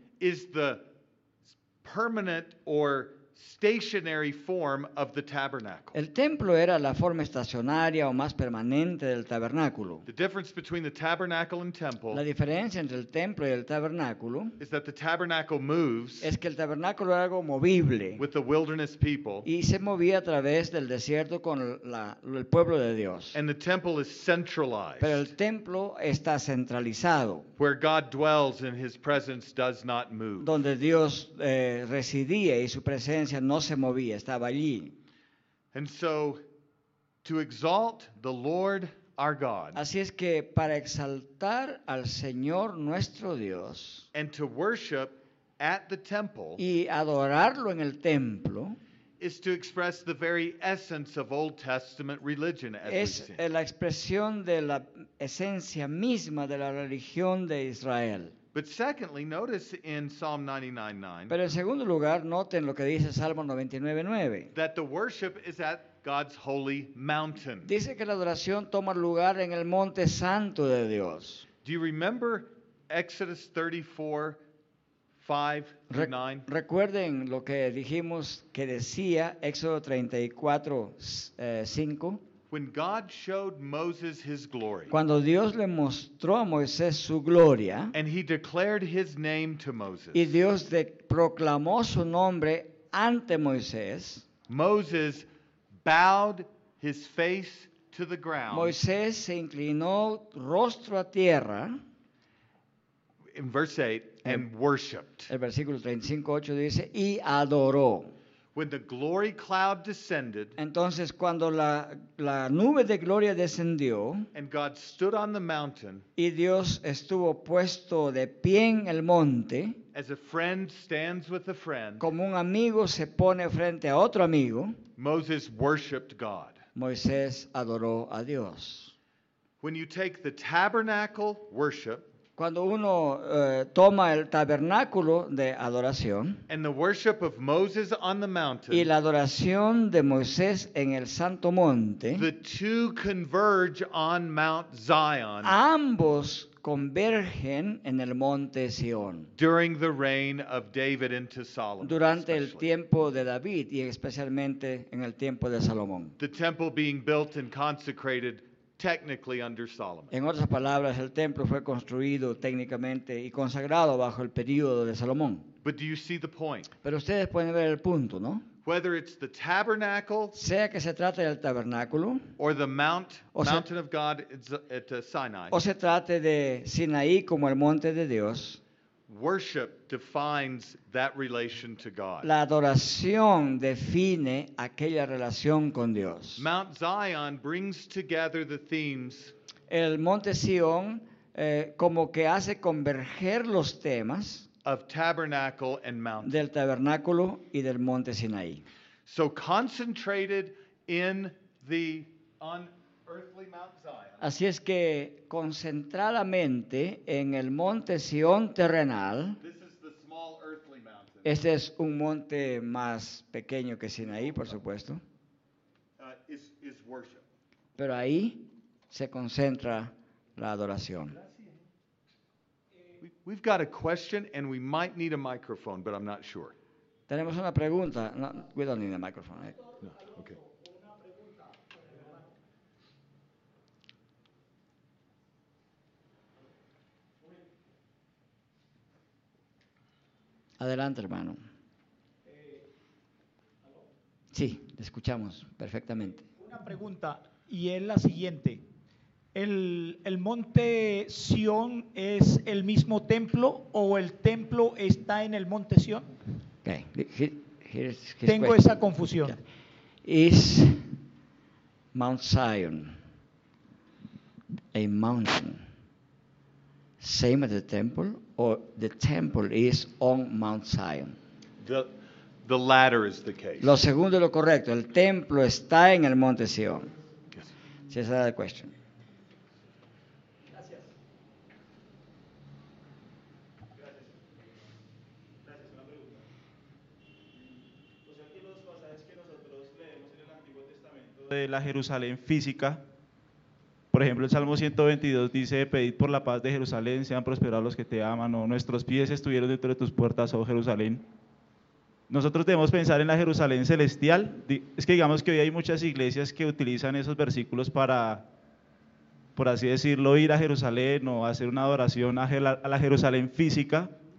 is the permanent or stationary form of the tabernacle. El templo era la forma estacionaria o más permanente del tabernáculo. The difference between the tabernacle and La temple diferencia entre el templo y el tabernáculo is that the tabernacle moves es que el tabernáculo era algo movible with the wilderness people, y se movía a través del desierto con la- el pueblo de Dios. and the temple is Pero el centralized, templo está centralizado, where God dwells and his presence does not move. donde Dios eh, residía y su presencia no se movía, estaba allí. And so, to exalt the Lord our God Así es que para exaltar al Señor nuestro Dios and to worship at the temple y adorarlo en el templo, is to express the very essence of Old Testament religion, as we've es seen. eh, la expresión de la esencia misma de la religión de Israel. But secondly, notice in Psalm 99.9 Pero en segundo lugar, noten lo que dice Salmo 99.9. that the worship is at God's holy mountain. Dice que la adoración toma lugar en el monte santo de Dios. Do you remember Exodus 34, 5 through Re- 9? recuerden lo que dijimos que decía Éxodo 34, eh, 5. When God showed Moses his glory, Cuando Dios le mostró a Moisés su gloria and he declared his name to Moses, y Dios de- proclamó su nombre ante Moisés, Moses bowed his face to the ground. Moisés se inclinó rostro a tierra. in verse 8, and worshiped. El versículo 35.8 dice, y adoró. When the glory cloud descended, Entonces cuando la, la nube de gloria descendió and God stood on the mountain y Dios estuvo puesto de pie en el monte, as a friend stands with a friend, como un amigo se pone frente a otro amigo, Moses worshiped God. Moisés adoró a Dios. When you take the tabernacle worship Cuando uno eh, toma el tabernáculo de adoración and the worship of Moses on the mountain, y la adoración de Moisés en el santo monte, the two converge on Mount Zion Ah. ambos convergen en el monte Sión during the reign of David into Solomon. durante el especially. tiempo de David y especialmente en el tiempo de Salomón. The temple being built and consecrated technically under Solomon. En otras palabras, el templo fue construido técnicamente y consagrado bajo el período de Salomón. But do you see the point? Pero ustedes pueden ver el punto, ¿no? Whether it's the tabernacle Sea que se trate del tabernáculo or the mount, O sea- mountain of God at Z- at uh, Sinai, o se trate de Sinaí como el monte de Dios, worship defines that relation to God. la adoración define aquella relación con Dios. Mount Zion brings together the themes El monte Sión eh, como que hace converger los temas of tabernacle and mountain. del tabernáculo y del monte Sinaí. So concentrated in the on earthly Mount Zion Así es que concentradamente en el monte Sión terrenal, This is the small earthly mountain. este es un monte más pequeño que Sinaí, por supuesto, uh, is is worship. pero ahí se concentra la adoración. We, we've got a question and we might need a microphone, but I'm not sure. Tenemos una pregunta. No, we don't need a microphone, right? No. Okay. Adelante, hermano. Sí, le escuchamos perfectamente. Una pregunta, y es la siguiente. ¿El, el monte Sión es el mismo templo o el templo está en el monte Sión? Okay. he- here's his Tengo question. esa confusión. Is Mount Zion a mountain same as the temple, or the temple is on Mount Zion? The the latter is the case. Lo segundo es lo correcto. El templo está en el monte Sion. Yes. Si esa era la cuestión. Gracias, una pregunta. O sea que los pasajes que nosotros leemos en el Antiguo Testamento de la Jerusalén física, por ejemplo, el Salmo 122 dice, pedid por la paz de Jerusalén, sean prosperados los que te aman, o nuestros pies estuvieron dentro de tus puertas, oh Jerusalén. Nosotros debemos pensar en la Jerusalén celestial. Di- Es que digamos que hoy hay muchas iglesias que utilizan esos versículos para, por así decirlo, ir a Jerusalén o hacer una adoración a Jela- a la Jerusalén física,